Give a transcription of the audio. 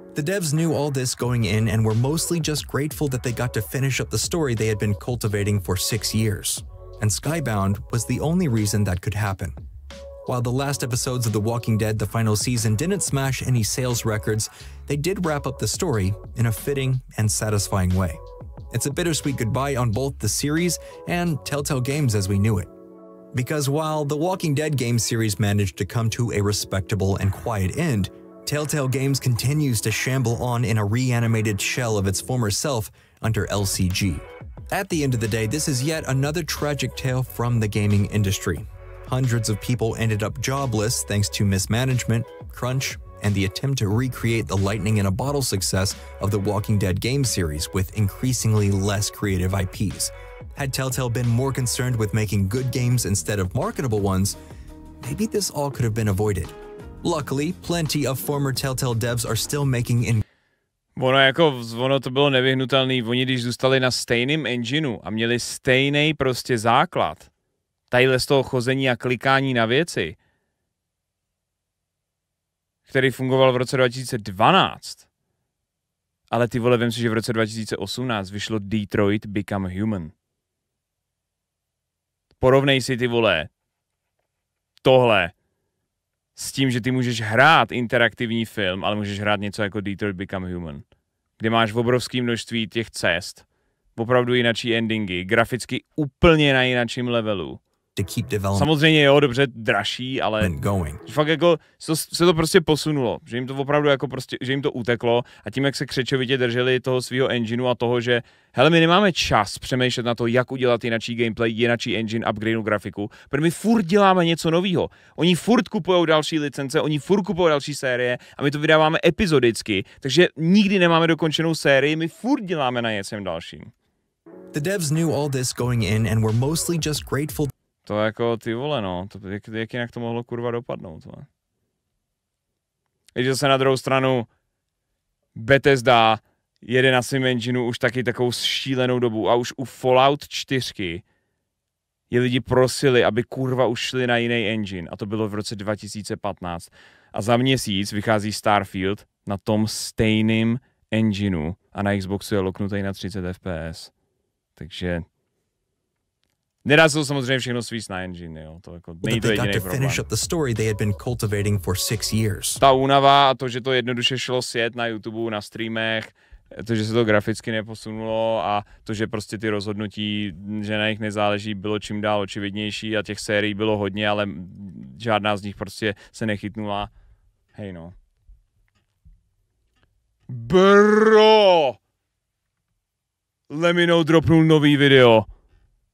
The devs knew all this going in and were mostly just grateful that they got to finish up the story they had been cultivating for six years. And Skybound was the only reason that could happen. While the last episodes of The Walking Dead, the final season, didn't smash any sales records, they did wrap up the story in a fitting and satisfying way. It's a bittersweet goodbye on both the series and Telltale Games as we knew it. Because while the Walking Dead game series managed to come to a respectable and quiet end, Telltale Games continues to shamble on in a reanimated shell of its former self under LCG. At the end of the day, this is yet another tragic tale from the gaming industry. Hundreds of people ended up jobless thanks to mismanagement, crunch, and the attempt to recreate the lightning in a bottle success of the Walking Dead game series with increasingly less creative IPs. Had Telltale been more concerned with making good games instead of marketable ones, maybe this all could have been avoided. Luckily, plenty of former Telltale devs are still making in Ono jako, ono to bylo nevyhnutelné. Oni když zůstali na stejném engineu a měli stejný prostě základ, tadyhle z toho chození a klikání na věci, který fungoval v roce 2012, ale ty vole, vím si, že v roce 2018 vyšlo Detroit Become Human. Porovnej si ty vole tohle s tím, že ty můžeš hrát interaktivní film, ale můžeš hrát něco jako Detroit Become Human, kde máš obrovské množství těch cest, opravdu jinačí endingy, graficky úplně na jinačím levelu. To keep development Samozřejmě jo, dobře, dražší, ale going. fakt jako se, se to prostě posunulo, že jim to opravdu jako prostě, že jim to uteklo a tím, jak se křečovitě drželi toho svého engineu a toho, že hele, my nemáme čas přemýšlet na to, jak udělat jinačí gameplay, jinačí engine, upgradeu grafiku, protože my furt děláme něco nového. Oni furt kupují další licence, oni furt kupují další série a my to vydáváme epizodicky, takže nikdy nemáme dokončenou sérii, my furt děláme na něčem dalším. The devs knew all this going in and were mostly just grateful To jako ty vole, no, to, jak, jak jinak to mohlo kurva dopadnout, vole. Když zase na druhou stranu Bethesda jede na svém engineu už taky takovou šílenou dobu a už u Fallout 4 je lidi prosili, aby kurva už šli na jiný engine a to bylo v roce 2015. A za měsíc vychází Starfield na tom stejným engineu a na Xboxu je loknutý na 30 fps. Takže Nedá se to samozřejmě všechno svíst na engine, jo. To jako není to jediný to problém. finish up the story they had been cultivating for six years. Ta únava a to, že to jednoduše šlo sjet na YouTube, na streamech, to, že se to graficky neposunulo a to, že prostě ty rozhodnutí, že na nich nezáleží, bylo čím dál očividnější a těch sérií bylo hodně, ale žádná z nich prostě se nechytnula. Hej no. Bro! Lemino dropnul nový video.